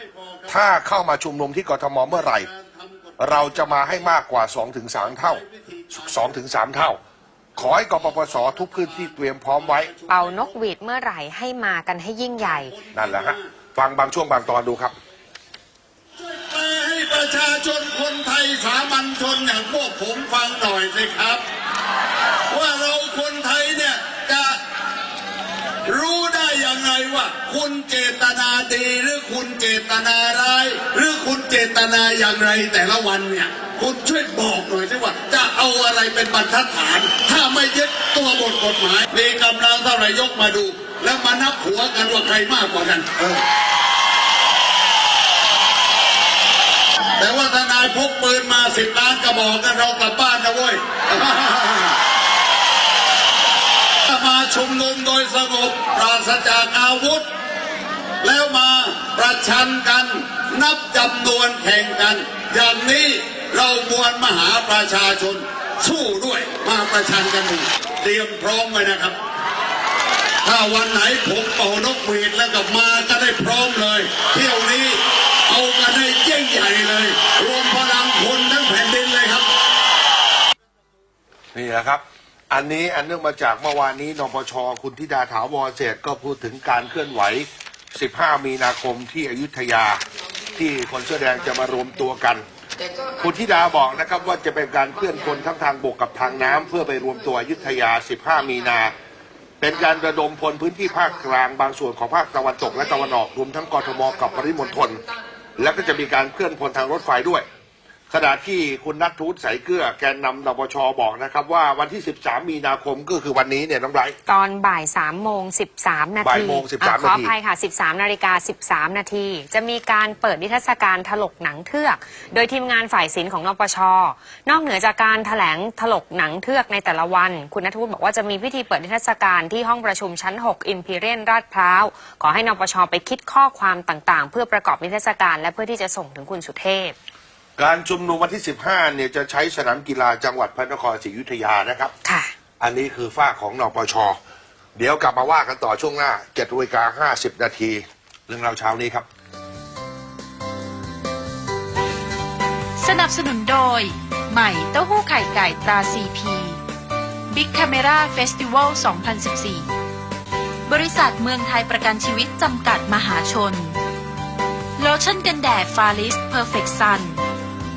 ถ้าเข้ามาชุมนุมที่กทมเมื่อไหร่ เราจะมาให้มากกว่า2-3เท่า2-3เท่า ขอให้กปปสทุกพื้นที่เตรียมพร้อมไว้ เป่านกหวีดเมื่อไหร่ให้มากันให้ยิ่งใหญ่ นั่นแหละฮะ ฟังบางช่วงบางตอนดูครับแปลให้ประชาชนคนไทยสามัญชนอย่างพวกผมฟังหน่อยสิครับ ว่าเราคนไทยเนี่ยจะรู้ได้ยังไงว่า คุณเจตนาดีหรือคุณเจตนาร้ายหรือคุณเจตนาอย่างไรแต่ละวันเนี่ยคุณช่วยบอกหน่อยสิว่า จะเอาอะไรเป็นบรรทัดฐาน ถ้าไม่ยึดตัวบทกฎหมายมีกำลังเท่าไหรยกมาดู แล้วมานับหัวกันว่าใครมากกว่ากันเออแต่ว่าทนายพกปืนมาสิบล้านกระบอกกันเรากลับบ้านนะเว้ย มาชุมนุมโดยสงบปราศจากอาวุธ แล้วมาประชันกัน นับจำนวนแข่งกัน อย่างนี้เรามวลมหาประชาชนสู้ด้วยมาประชันกันดูเตรียมพร้อมไว้นะครับ ถ้าวันไหนผมเป่านกหวีดแล้วก็มาก็ได้พร้อมเลย เที่ยวนี้เอากันให้ยิ่งใหญ่เลย รวมพลังคนทั้งแผ่นดินเลยครับ นี่แหละครับ อันนี้อันเนื่องมาจากเมื่อวานนี้นปชคุณธิดาถาวรเศรษก็พูดถึงการเคลื่อนไหว 15 มีนาคมที่อยุธยาที่คนเสื้อแดงจะมารวมตัวกัน คุณธิดาบอกนะครับว่าจะเป็นการเคลื่อนคนทั้งทางบกกับทางน้ำเพื่อไปรวมตัวอยุธยา 15 มีนา เป็นการระดมพลพื้นที่ภาคกลางบางส่วนของภาคตะวันตกและตะวันออกรวมทั้งกรทมกับปริมณฑลแล้วก็จะมีการเคลื่อนพลทางรถไฟด้วย ขณะที่คุณนัททูตใสเกลือแกนนำนปชบอกนะครับ ว่าวันที่ 13 มีนาคมก็คือวันนี้เนี่ยน้องไบรท์ ตอนบ่าย3โมง13 นาทีบ่ายโมง13อะขอนาทีอภัยค่ะ 13 นาฬิกา 13 นาที จะมีการเปิดนิทรรศการถลกหนังเทือก โดยทีมงานฝ่ายศิลป์ของนปช นอกเหนือจากการถแถลงถลกหนังเทือกในแต่ละวัน คุณนัทวุฒิบอกว่าจะมีพิธีเปิดนิทรรศการที่ห้องประชุมชั้น 6 อิมพีเรียนราดพร้าว ขอให้นปชไปคิดข้อความต่างๆ เพื่อประกอบนิทรรศการและเพื่อที่จะส่งถึงคุณสุเทพ การชุมนุมวันที่ 15 เนี่ยจะใช้สนามกีฬาจังหวัดพระนครศรีอยุธยานะครับ ค่ะ อันนี้คือฝ้ากของนปช เดี๋ยวกลับมาว่ากันต่อช่วงหน้า7นาฬิกา50นาที เรื่องเราวเช้านี้ครับ สนับสนุนโดย ใหม่เต้าหู้ไข่ไก่ตราซีพีบิ๊กคาเมราเฟสติวัล2014 บริษัทเมืองไทยประกันชีวิตจำกัดมหาชน โลชั่นกันแดดฟาลิสเพอร์เฟกซัน